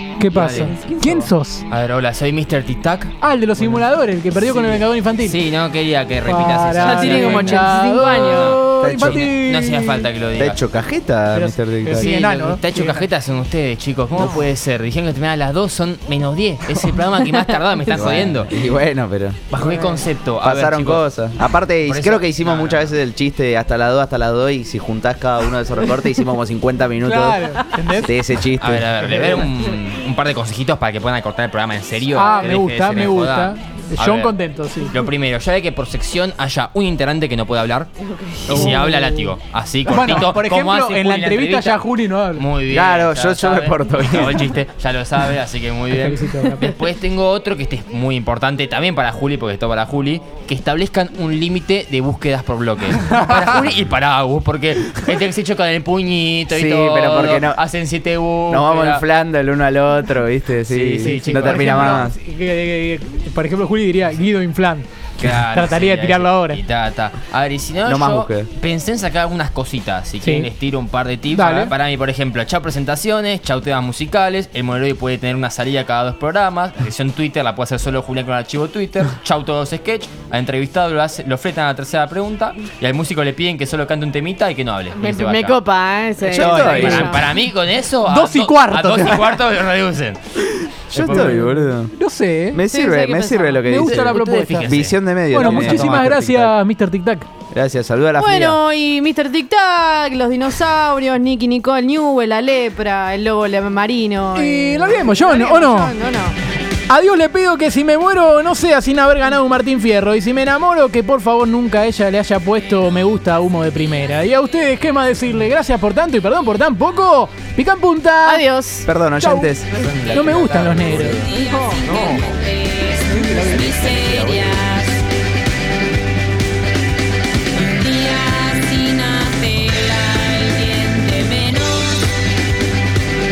¿Qué pasa? Dale. ¿Quién sos? A ver, hola, soy Mr. Tic Tac. Ah, el de los simuladores, el que perdió con el Vengador Infantil. Sí, no quería que repitas eso. Pará, Ya tiene como Vengador 85 años. Está hecho- Infantil. No hacía falta que lo Está diga. hecho cajeta, Pero- Mr. Dick pero Tac. sí. Sí, enano, lo ¿no? que está hecho Sí, cajeta son ustedes, chicos. ¿Cómo puede ser? Dijeron que terminaba a las 2, son menos 10. Es el programa que más tardaba, me están Bueno, jodiendo. Y bueno, pero ¿Bajo qué concepto? A ver, pasaron chicos. cosas. Aparte, Por eso- creo que hicimos no, no, muchas no. veces el chiste de hasta las 2, hasta las 2 y si juntás cada uno de esos recortes hicimos como 50 minutos Claro, ¿entendés? de ese chiste. A ver, a ver, le daré un, un par de consejitos para que puedan acortar el programa en serio. Ah, que me deje de gusta, ser me en gusta. joda. A John ver, contento, sí. Lo primero, ya de que por sección haya un integrante que no puede hablar. Y si habla, látigo. Así, cortito. Bueno, Uh. por ¿Cómo ejemplo, hace en la Juli entrevista ya Juli no habla. Muy bien. Claro, ya yo- lo yo me sabe, porto bien. acabó el chiste, ya lo sabe, así que muy bien. Felicito, capaz. Después tengo otro que este es muy importante también para Juli, porque esto para Juli, que establezcan un límite de búsquedas por bloque. Para Juli y para Agus, porque este que se choca en el puñito y Sí, todo. pero porque no- Hacen siete búsquedas. Nos vamos inflando el uno al otro, ¿viste? Sí, Sí, sí, chicos. no termina Por ejemplo, más. que- que- que- que- Por ejemplo, Juli diría Guido Inflan. Claro, Trataría sí, de tirarlo ahí- ahora. y ta, ta. A ver, y si no, No más yo búsquedas. pensé en sacar algunas cositas. Si quieren, les tiro un par de tips. Dale. Para, para mí, por ejemplo, chao presentaciones, chao temas musicales. El Moneroy puede tener una salida cada dos programas. La sesión Twitter la puede hacer solo Julián con el archivo Twitter. Chao todos sketch. Al entrevistado lo, hace- lo fletan a la tercera pregunta. Y al músico le piden que solo cante un temita y que no hable. y Me, que se me vaya. copa, ¿eh? Ese- Yo ese estoy. tema. Para, para mí, con eso. a Dos y do- cuarto. A dos y cuarto lo reducen. Yo estoy, boludo. No sé. ¿eh? Me Sí, sí, sirve, ¿qué me pensaba? sirve lo que Me dice. gusta la Ustedes propuesta. fíjense. Visión de medio. Bueno, tiene muchísimas Mr. Tic Tac. gracias, Mr. Tic Tac. Gracias, saluda a la fría. Bueno, y Mr. Tic Tac, los dinosaurios, Nicky Nicole Newell, la lepra, el lobo la- marino. Y eh, lo haremos, John, lo ¿o no? John, ¿o no? A Dios le pido que si me muero no sea sin haber ganado un Martín Fierro. Y si me enamoro, que por favor nunca ella le haya puesto me gusta a humo de primera. Y a ustedes, ¿qué más decirle? Gracias por tanto y perdón por tan poco. Pican punta. Adiós. Perdón, Chau. oyentes. No me gustan los negros. Hijo. No.